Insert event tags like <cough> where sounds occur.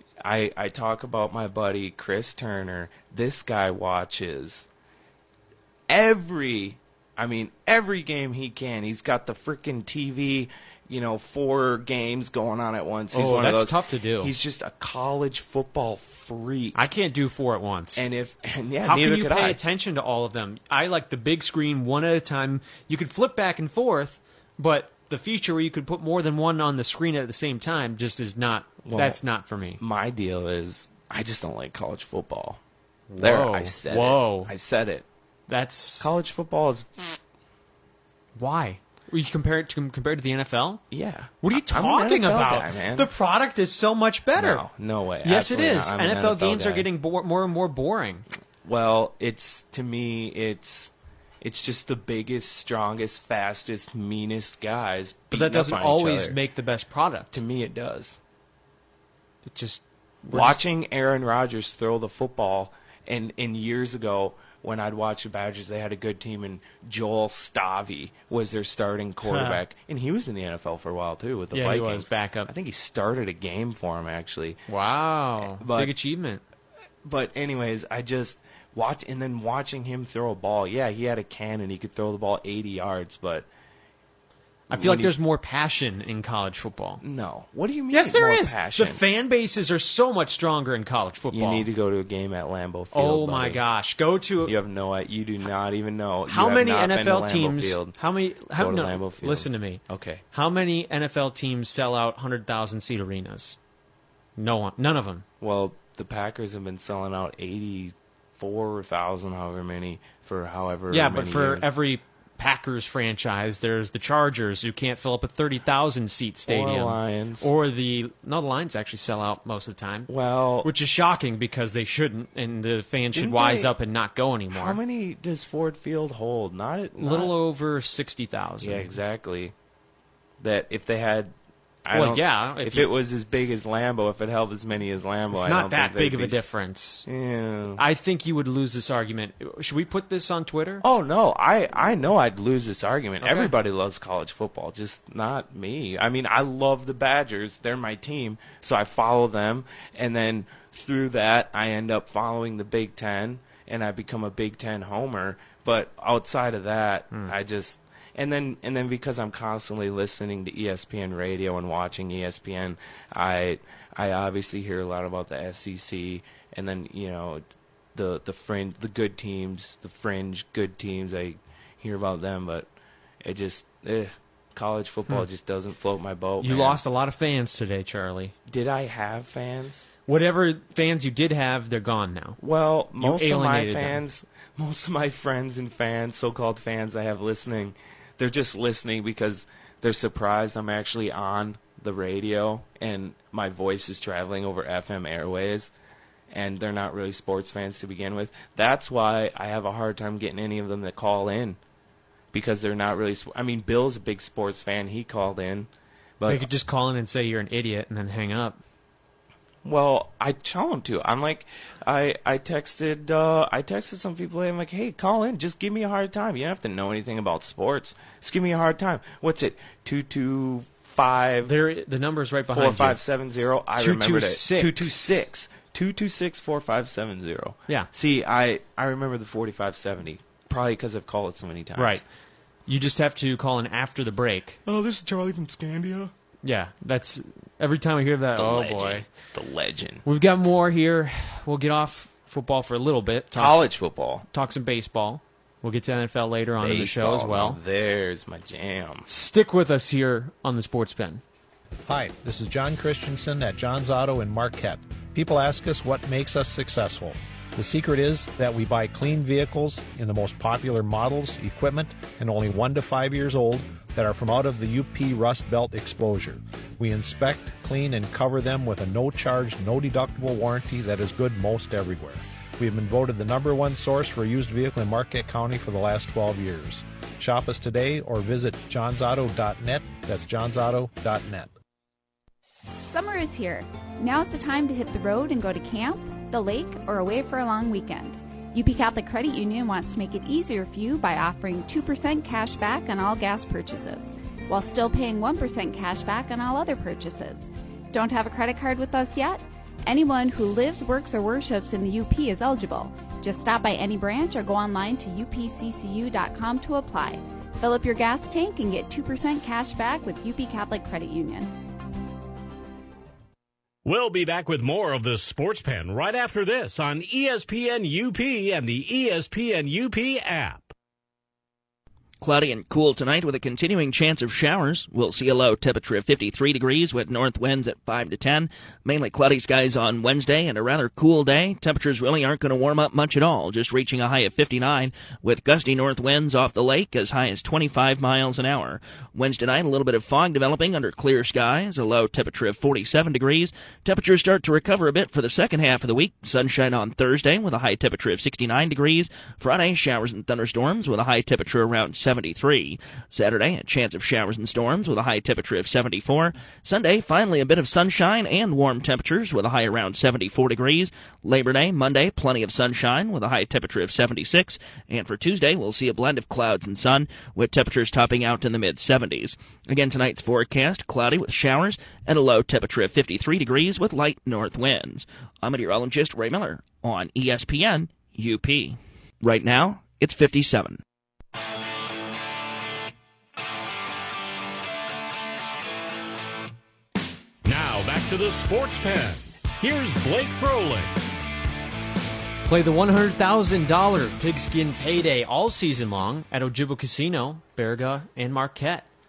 I I talk about my buddy Chris Turner. This guy watches every I mean every game he can. He's got the freaking TV, you know, four games going on at once. He's Oh, one of that's those- tough to do. He's just a college football freak. I can't do four at once. and if and yeah, How neither can you could pay I. attention to all of them? I like the big screen one at a time. You could flip back and forth, but the feature where you could put more than one on the screen at the same time just is not. that's not for me. my deal is I just don't like college football. There, Whoa. I said Whoa. it. I said it. That's College football is why. You compare it to compare it to the NFL. yeah. What are you I- I'm an talking NFL about? guy, man. The product is so much better. no, no way. Yes, it Absolutely is. not. I'm an NFL, games guy. are getting bo- more and more boring. well. It's to me, it's it's just the biggest, strongest, fastest, meanest guys. But beating that up doesn't on each always other. make the best product. to me it does. It just we're just- watching Aaron Rodgers throw the football and in years ago when I'd watch the Badgers, they had a good team and Joel Stavi was their starting quarterback. And he was in the NFL for a while too with the Yeah, he Vikings. was, backup. I think he started a game for him actually. wow, But- big achievement. But anyways, I just watch and then watching him throw a ball. Yeah, he had a cannon. He could throw the ball 80 yards, but I feel like When he- there's more passion in college football. no. What do you mean? Yes, there more is. Passion? The fan bases are so much stronger in college you football. need to go to a game at Lambeau Field. oh my buddy. gosh, go to You have no. You do not even know. You how have many not been to NFL Lambeau teams? Field. How many? How, Go to no, Lambeau Field. Listen to me. Okay. How many NFL teams sell out hundred thousand seat arenas? No one, none of them. Well, the Packers have been selling out eighty-four thousand, however many, for however. Yeah, many but for years. every Packers franchise, there's the Chargers who can't fill up a thirty thousand seat stadium, Lions. or the no, the Lions actually sell out most of the time. Well, which is shocking because they shouldn't, and the fans should Didn't wise they- up and not go anymore. how many does Ford Field hold? Not a A little over sixty thousand. Yeah, exactly. That if they had. I Well, don't- yeah, if If, you- it was as big as Lambo, if it held as many as Lambo, It's I not don't that think they'd big of be a s- difference. Yeah. I think you would lose this argument. Should we put this on Twitter? Oh no, I I know I'd lose this argument. Okay. Everybody loves college football, just not me. I mean, I love the Badgers. They're my team, so I follow them, and then through that, I end up following the Big 10 and I become a Big 10 homer, but outside of that, I just and then and then because I'm constantly listening to E ESPN radio and watching E ESPN, I I obviously hear a lot about the SEC and then, you know, the the fringe the good teams the fringe good teams i hear about them but it just eh, college football just doesn't float my boat Hmm. you man. lost a lot of fans today, Charlie. did i have fans Whatever fans you did have, they're gone now. well most of my alienated them. fans <laughs> most of my friends and fans so-called fans i have listening they're just listening because they're surprised i'm actually on the radio and my voice is traveling over fm airways and they're not really sports fans to begin with that's why i have a hard time getting any of them to call in because they're not really. sp- I mean, Bill's a big sports fan. He called in, They but could just call in and say you're an idiot and then hang up. well, I tell him to. I'm like, I I texted uh, I texted some people. I'm like, hey, call in. Just give me a hard time. You don't have to know anything about sports. Just give me a hard time. What's it? Two two five There, the number's right behind four you. five seven zero. I Two, two, remembered it. six. Two two six. Two two six four five seven zero. Yeah. See, I I remember the forty five seventy. Probably because I've called it so many times. Right. You just have to call in after the break. Oh, this is Charlie from Scandia. Yeah, that's every time I hear that. oh legend. boy, The legend. we've got more here. We'll get off football for a little bit. Talk- College football. talk some baseball. We'll get to NFL later on in the show as Baseball, well. now There's my jam. Stick with us here on the Sports Pen. Hi, this is John Christensen at John's Auto in Marquette. People ask us what makes us successful. The secret is that we buy clean vehicles in the most popular models, equipment, and only one to five years old that are from out of the UP Rust Belt exposure. We inspect, clean, and cover them with a no charge, no deductible warranty that is good most everywhere. We have been voted the number one source for a used vehicle in Marquette County for the last 12 years. Shop us today or visit johnsauto.net. That's johnsauto.net. Summer is here. Now's the time to hit the road and go to camp, the lake, or away for a long weekend. UP Catholic Credit Union wants to make it easier for you by offering 2% cash back on all gas purchases. while still paying 1% cash back on all other purchases. Don't have a credit card with us yet? Anyone who lives, works, or worships in the UP is eligible. Just stop by any branch or go online to upccu.com to apply. Fill up your gas tank and get 2% cash back with UP Catholic Credit Union. We'll be back with more of the Sports Pen right after this on E ESPN UP and the E ESPN UP app. Cloudy and cool tonight with a continuing chance of showers. We'll see a low temperature of 53 degrees with north winds at 5 to 10. Mainly cloudy skies on Wednesday and a rather cool day. Temperatures really aren't going to warm up much at all, just reaching a high of 59 with gusty north winds off the lake as high as 25 miles an hour. Wednesday night, a little bit of fog developing under clear skies, a low temperature of 47 degrees. Temperatures start to recover a bit for the second half of the week. Sunshine on Thursday with a high temperature of 69 degrees. Friday, showers and thunderstorms with a high temperature around 73. Saturday, a chance of showers and storms with a high temperature of 74. Sunday, finally a bit of sunshine and warm temperatures with a high around 74 degrees. Labor Day, Monday, plenty of sunshine with a high temperature of 76. And for Tuesday, we'll see a blend of clouds and sun with temperatures topping out in the mid 70s. Again, tonight's forecast cloudy with showers and a low temperature of 53 degrees with light north winds. I'm meteorologist Ray Miller on E ESPN UP. Right now, it's 57. Now back to the Sports Pen. Here's Blake Froling. Play the $100,000 pigskin payday all season long at Ojibwa Casino, Berga, and Marquette.